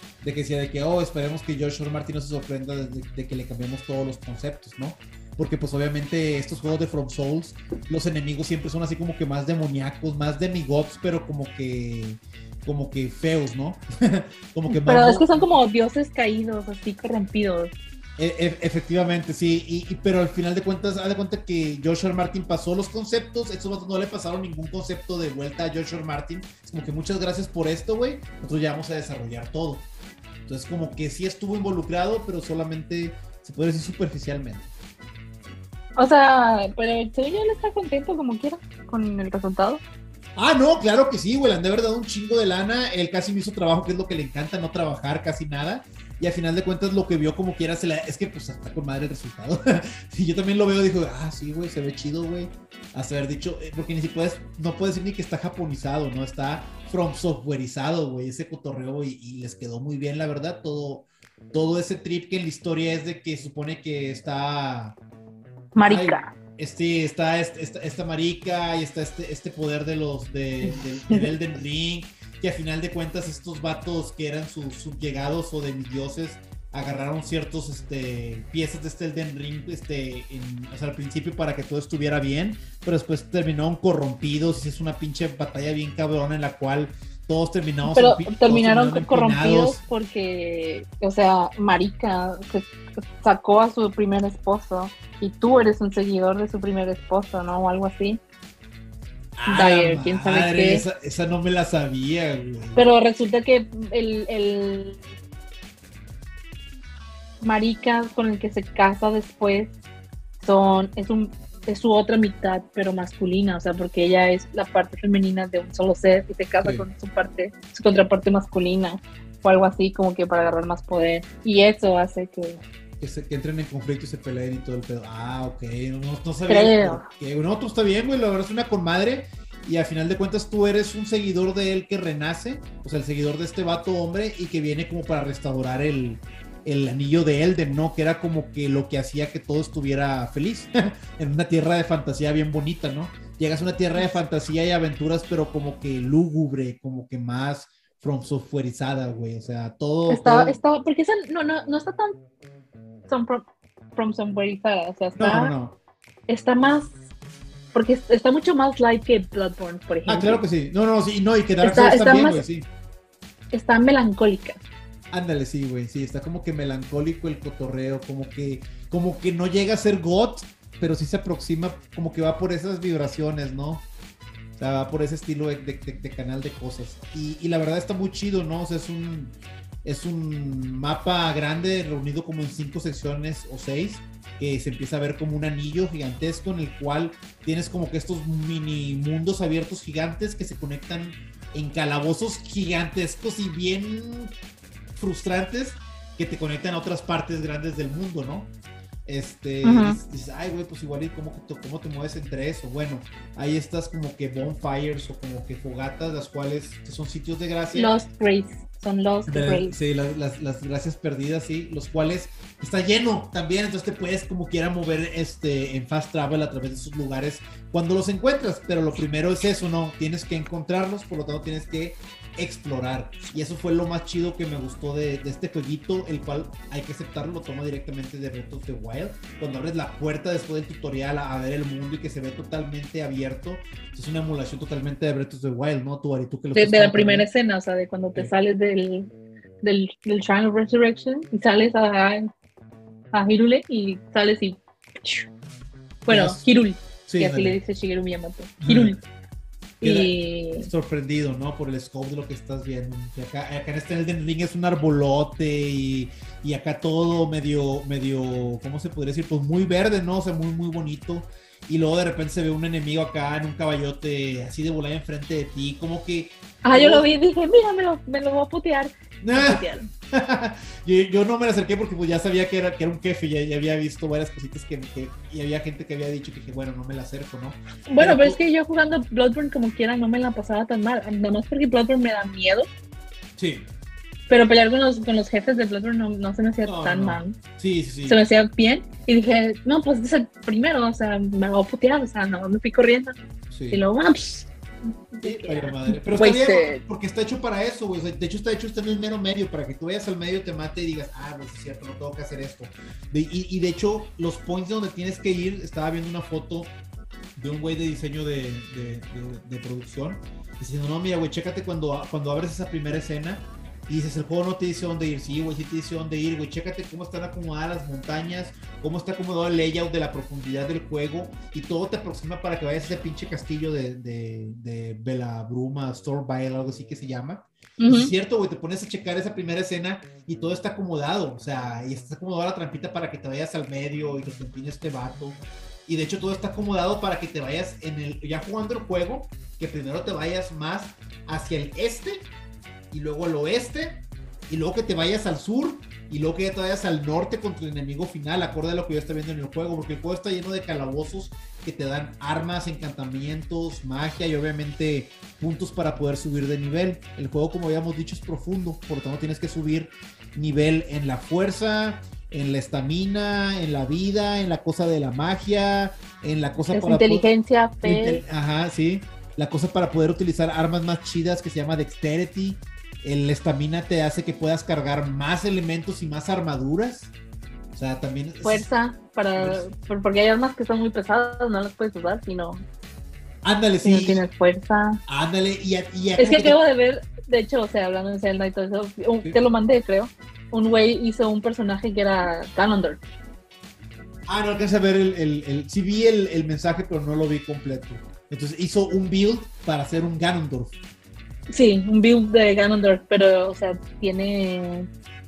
de que decía de que, oh, esperemos que Joshua Martin no se sorprenda de, que le cambiemos todos los conceptos, ¿no? Porque pues obviamente estos juegos de From Souls, los enemigos siempre son así como que más demoníacos, más demigods, pero como que como que feos, ¿no? como que Pero es que son como dioses caídos, así corrompidos. E, e, efectivamente, sí, y, pero al final de cuentas, haz de cuenta que Joshua Martin pasó los conceptos, estos no le pasaron ningún concepto de vuelta a Joshua Martin, es como que muchas gracias por esto, güey, nosotros ya vamos a desarrollar todo. Entonces como que sí estuvo involucrado, pero solamente se puede decir superficialmente. O sea, pero yo ya le está contento como quiera con el resultado. Ah, no, claro que sí, güey, le han de haber dado un chingo de lana. Él casi me hizo trabajo, que es lo que le encanta, no trabajar casi nada. Y al final de cuentas, lo que vio como quiera, se la... es que pues está con madre el resultado. sí, yo también lo veo, dijo, ah, sí, güey, se ve chido, güey. Hasta haber dicho, eh, porque ni siquiera no puede decir ni que está japonizado, ¿no? Está from softwareizado, güey, ese cotorreo y, y, les quedó muy bien, la verdad. Todo, todo ese trip que en la historia es de que supone que está. Marica. este, está esta, esta, marica y está este, este poder de los de, de, Elden Ring, que a final de cuentas estos vatos que eran sus subllegados o dioses agarraron ciertos este, piezas de este Elden Ring este, o sea, al principio para que todo estuviera bien, pero después terminaron corrompidos y es una pinche batalla bien cabrona en la cual todos terminamos pero terminaron corrompidos porque o sea Marica sacó a su primer esposo y tú eres un seguidor de su primer esposo no o algo así ah, quién sabe qué esa, no me la sabía güey. pero resulta que el, el marica con el que se casa después son es un es su otra mitad, pero masculina, o sea, porque ella es la parte femenina de un solo ser y se casa con su parte, su contraparte masculina, o algo así, como que para agarrar más poder. Y eso hace que. Que, se, que entren en conflicto y se peleen y todo el pedo. Ah, ok, no, no sabía. Que, no, tú está bien, güey, la verdad es una conmadre. Y al final de cuentas tú eres un seguidor de él que renace, o sea, el seguidor de este vato hombre y que viene como para restaurar el, el anillo de Elden, ¿no? Que era como que lo que hacía que todo estuviera feliz en una tierra de fantasía bien bonita, ¿no? Llegas a una tierra de fantasía y aventuras, pero como que lúgubre, como que más from softwareizada, güey. O sea, todo. Está, está, porque esa no, no, no está tan from, from softwareizada. O sea, está, no, no, está más porque está mucho más light que Bloodborne, por ejemplo. Ah, claro que sí. No, no, sí, no, y que Dark Souls también, güey, sí. Está melancólica. Ándale, sí, güey, sí, está como que melancólico el cotorreo, como que, como que no llega a ser GOT, pero sí se aproxima, como que va por esas vibraciones, ¿no? O sea, va por ese estilo de, canal de cosas. Y, la verdad está muy chido, ¿no? O sea, es un, es un mapa grande, reunido como en cinco secciones o seis, que se empieza a ver como un anillo gigantesco en el cual tienes como que estos mini mundos abiertos gigantes que se conectan en calabozos gigantescos y bien frustrantes que te conectan a otras partes grandes del mundo, ¿no? Este, dices, ay, güey, pues igual, ¿y cómo, cómo te mueves entre eso? Bueno, ahí estás como que bonfires o como que fogatas, las cuales son sitios de gracia. Lost Grace, son Lost Grace. Sí, las, las, gracias perdidas, sí, los cuales está lleno también, entonces te puedes como quiera mover este, en fast travel a través de esos lugares cuando los encuentras, pero lo primero es eso, ¿no? Tienes que encontrarlos, por lo tanto tienes que explorar. Y eso fue lo más chido que me gustó de, este jueguito, el cual hay que aceptarlo, lo toma directamente de Breath of the Wild. Cuando abres la puerta después del tutorial a, ver el mundo y que se ve totalmente abierto, es una emulación totalmente de Breath of the Wild, ¿no? Tú, Ari, tú que lo de, de la primera escena, o sea, de cuando te sales del, del, del Shrine of Resurrection y sales a, a Hirule y sales y... Bueno, Hirul, que así le dice Shigeru Miyamoto. Hirul y... sorprendido, ¿no? Por el scope de lo que estás viendo. acá, en este Elden Ring es un arbolote y, y, acá todo medio, medio, ¿cómo se podría decir? Pues muy verde, ¿no? O sea, muy, muy bonito. Y luego de repente se ve un enemigo acá en un caballote así de volar enfrente de ti, como que... Ah, yo lo vi y dije, mira, me lo, me lo voy a putear. yo, no me acerqué porque pues ya sabía que era, que era un jefe, ya, ya había visto varias cositas que, y había gente que había dicho que, bueno, no me la acerco, ¿no? Bueno, pero, es que yo jugando Bloodborne como quiera no me la pasaba tan mal, nada más porque Bloodborne me da miedo. Sí. Pero pelear con los, con los jefes de Bloodborne no, no se me hacía tan mal. Sí, sí, sí. Se me hacía bien. Y dije, no, pues es el primero, o sea, me voy a putear, o sea, no me fui corriendo. Sí. Y luego, ah, Pero está bien porque está hecho para eso, güey. de hecho, está hecho está en el mero medio, para que tú vayas al medio, te mate y digas, ah, pues es cierto, no tengo que hacer esto. y, de hecho, los points donde tienes que ir, estaba viendo una foto de un güey de diseño de, de producción, diciendo, no, mira, güey, chécate cuando, cuando abres esa primera escena y dices, el juego no te dice dónde ir. Sí, güey, sí te dice dónde ir, güey. Chécate cómo están acomodadas las montañas, cómo está acomodado el layout de la profundidad del juego. Y todo te aproxima para que vayas a ese pinche castillo de, de, de Bella Bruma, Storebile, algo así que se llama. Es cierto, güey, te pones a checar esa primera escena y todo está acomodado. O sea, y está acomodada la trampita para que te vayas al medio y que te empine este vato. Y de hecho todo está acomodado para que te vayas en el, ya jugando el juego, que primero te vayas más hacia el este y luego al oeste, y luego que te vayas al sur, y luego que ya te vayas al norte contra el enemigo final, acorde a lo que yo estoy viendo en el juego, porque el juego está lleno de calabozos que te dan armas, encantamientos, magia y obviamente puntos para poder subir de nivel. El juego, como habíamos dicho, es profundo, por lo tanto tienes que subir nivel en la fuerza, en la estamina, en la vida, en la cosa de la magia, en la cosa para inteligencia, fe. Ajá, sí. La cosa para poder utilizar armas más chidas que se llama dexterity el estamina te hace que puedas cargar más elementos y más armaduras. O sea, también. Fuerza, para, porque hay armas que son muy pesadas, no las puedes usar si no. Ándale, si sí. no tienes fuerza. Ándale, y, y Es que acabo de ver, de hecho, o sea, hablando de Zelda y todo eso, te lo mandé, creo. Un güey hizo un personaje que era Ganondorf. Ah, no alcancé a ver el, el, el sí vi el, el, mensaje, pero no lo vi completo. Entonces hizo un build para hacer un Ganondorf. Sí, un build de Ganondorf, pero, o sea, tiene.